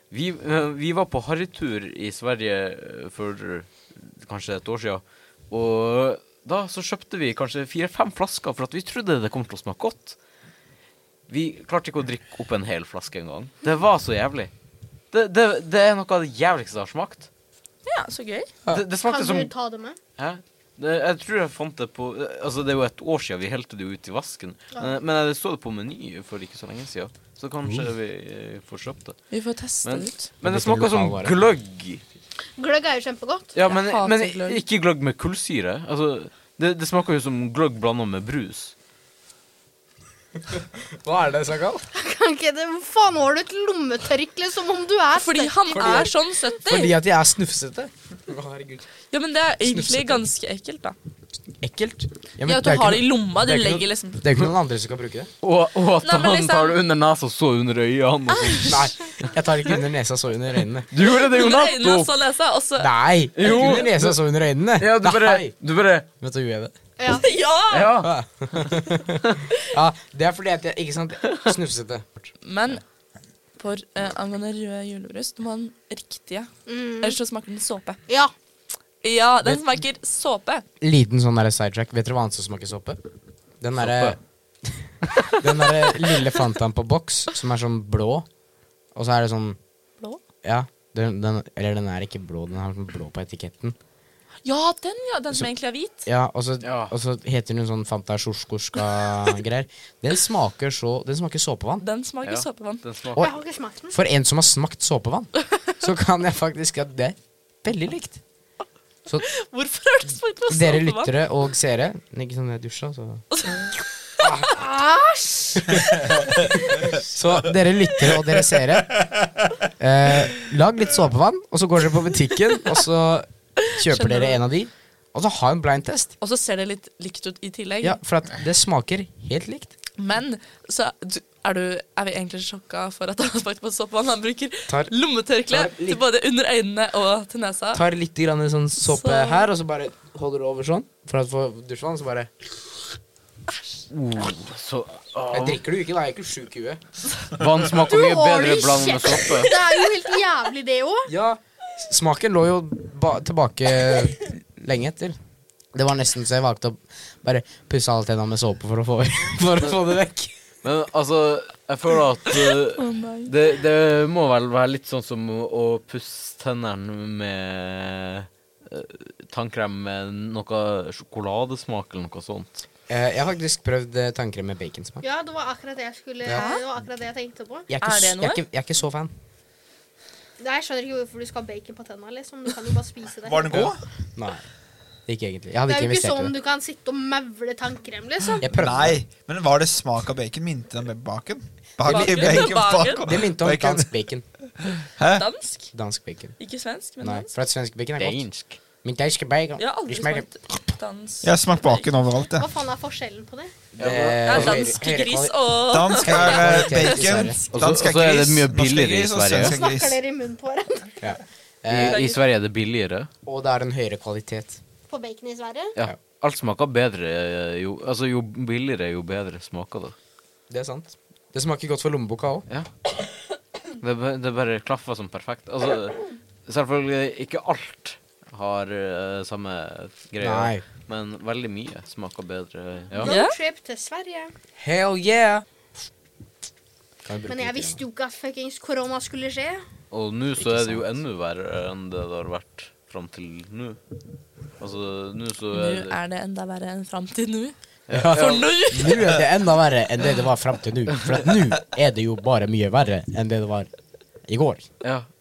Vi, eh, vi var på harrytur i Sverige eh, for eh, kanskje et år siden. Og da så kjøpte vi kanskje fire-fem flasker, for at vi trodde det kom til å smake godt. Vi klarte ikke å drikke opp en hel flaske engang. Det var så jævlig. Det, det, det er noe av det jævligste jeg har smakt. Ja, så gøy. Det, det Kan smakte som du ta det med? Hæ? Det, jeg tror jeg fant det på Altså, det er jo et år siden vi helte det ut i vasken. Men- Men det så det på Meny for ikke så lenge siden, så kanskje vi eh, får kjøpt det. Vi får teste Men, det ut. men det Hvilken smaker som lokalvare? gløgg. Gløgg er jo kjempegodt. Ja, Jeg men, hater men gløgg. ikke gløgg med kullsyre. Altså, det, det smaker jo som gløgg blanda med brus. Hva er det, Sakal? Ok, det, Hvor faen har du et lommetørkle som om du er Fordi han Fordi- er sånn 70. Fordi at jeg er snufsete. Å, herregud. Ja, men det er egentlig Snufsete. ganske ekkelt, da. Ekkelt. Ja, men Ja, at det er du har det ikke i lomma. det Du er ikke noe- legger liksom noe- det er ikke noen andre som kan bruke det. Og, og at Nei, men han liksom- Ah! tar det under nesa, så under øynene. og sånn. Nei, jeg tar det ikke under nesa, så under øynene. Du gjorde det jo Under øynene og nettopp! så lese, og så Nei! Jo. Ikke under nesa, så under øynene. Ja, du bare, Nei. du bare Vet du, hva jeg gjør det. Ja. Ja! Ja. Ah. ja, det er fordi at jeg Ikke sant? Snufsete. Men for eh, angående rød julebrus, du må ha den riktige. Mm. Ellers så smaker den såpe. ja. Ja, den smaker såpe. Liten sånn der sidetrack. Vet dere hva annet som smaker såpe? Den derre Den derre lille Fantaen på boks, som er sånn blå, og så er det sånn Blå? Ja. Den, den, eller den er ikke blå, den har sånn blå på etiketten. Ja, den, ja. Den som egentlig er hvit. Ja, og så, Ja. Og så heter den sånn Fanta Sjosjkorska-greier. Den smaker så Den smaker såpevann. Den smaker Ja. såpevann. Den smaker Oi. Jeg har ikke smakt den. For en som har smakt såpevann, så kan jeg faktisk at det er veldig likt. Så Hvorfor har du smakt på dere såpevann? lyttere og seere Ikke sånn jeg dusja, så Æsj! Så dere lyttere og dere seere, eh, lag litt såpevann, og så går dere på butikken, og så kjøper Skjønner du? dere en av de, og så ha en blind test. Og så ser det litt likt ut i tillegg. Ja, for at det smaker helt likt. Men så er du- er, du, er vi egentlig sjokka for at han har smakt på såpevann. Han bruker Tar- lommetørkle tar litt- til både under øynene og til nesa. Tar litt grann sånn såpe Så- her, og så bare holder du over sånn for å få dusjvann, så bare oh, så, Jeg ah, drikker det jo ikke, da. Jeg er ikke sjuk i huet. Vann Du smaker mye har det bedre i blandet med såpe. kjeften! Det er jo helt jævlig, det òg. Ja, s- smaken lå jo ba tilbake lenge etter. Det var nesten så jeg valgte å bare pusse alle tennene med såpe for å få, for å få det vekk. Men altså, jeg føler at eh, Å nei. det, det må vel være litt sånn som å å pusse tennene med eh, tannkrem med noe sjokoladesmak eller noe sånt. Eh, jeg har faktisk prøvd eh, tannkrem med baconsmak. Ja, det var akkurat det jeg skulle Ja. Det var akkurat det jeg tenkte på. Jeg er, ikke, Er det s- jeg, er noe? ikke, jeg er ikke så fan. Nei, Jeg skjønner ikke hvorfor du skal ha bacon på tenna. Liksom. Du kan jo bare spise det. Var den god? Nei, ikke egentlig. Jeg hadde Det er ikke jo ikke investert sånn i det. du kan sitte og maule tannkrem, liksom. Jeg prøvde Nei, men var det smak av bacon? Minte den med baken? Baken, Baken? bacon, Baken? det. Det minte om Bacon. dansk bacon. Hæ? Dansk? Dansk bacon. Ikke svensk, men Nei, dansk. for at svensk bacon er godt. Dansk. Min danske bacon. Jeg har aldri Det smaker- smakt dansk. Jeg har smakt baken overalt, Hva jeg. faen er forskjellen på det? Det Det er høyere- dansk høyere gris Eh, kvali- og Dansk er eh, bacon, Altså, dansk er så er det gris, mye norsk er billigere i gris og Sverige. svensk er Snakker gris. dere i munnen på hverandre? Ja. I, Eh, I Sverige er det billigere. og det er en høyere kvalitet. På bacon i Sverige? Ja. Alt smaker bedre eh, jo Altså, jo billigere, jo bedre smaker det. Det er sant. Det smaker godt for lommeboka òg. Ja. Det, ba- det bare klaffer som perfekt. Altså, selvfølgelig ikke alt har eh, samme greie, Nei. men veldig mye smaker bedre. Ja. Ja. Roadtrip til Sverige. Hell yeah! Men jeg visste jo ikke at fuckings korona skulle skje. Og nå så Ikke er det jo sant. enda verre enn det det har vært fram til nå. Altså, nå så Nå er det er det enda verre enn framtid nå. Ja. For nå! Nå er det enda verre enn det det var fram til nå. For at nå er det jo bare mye verre enn det det var i går. Ja.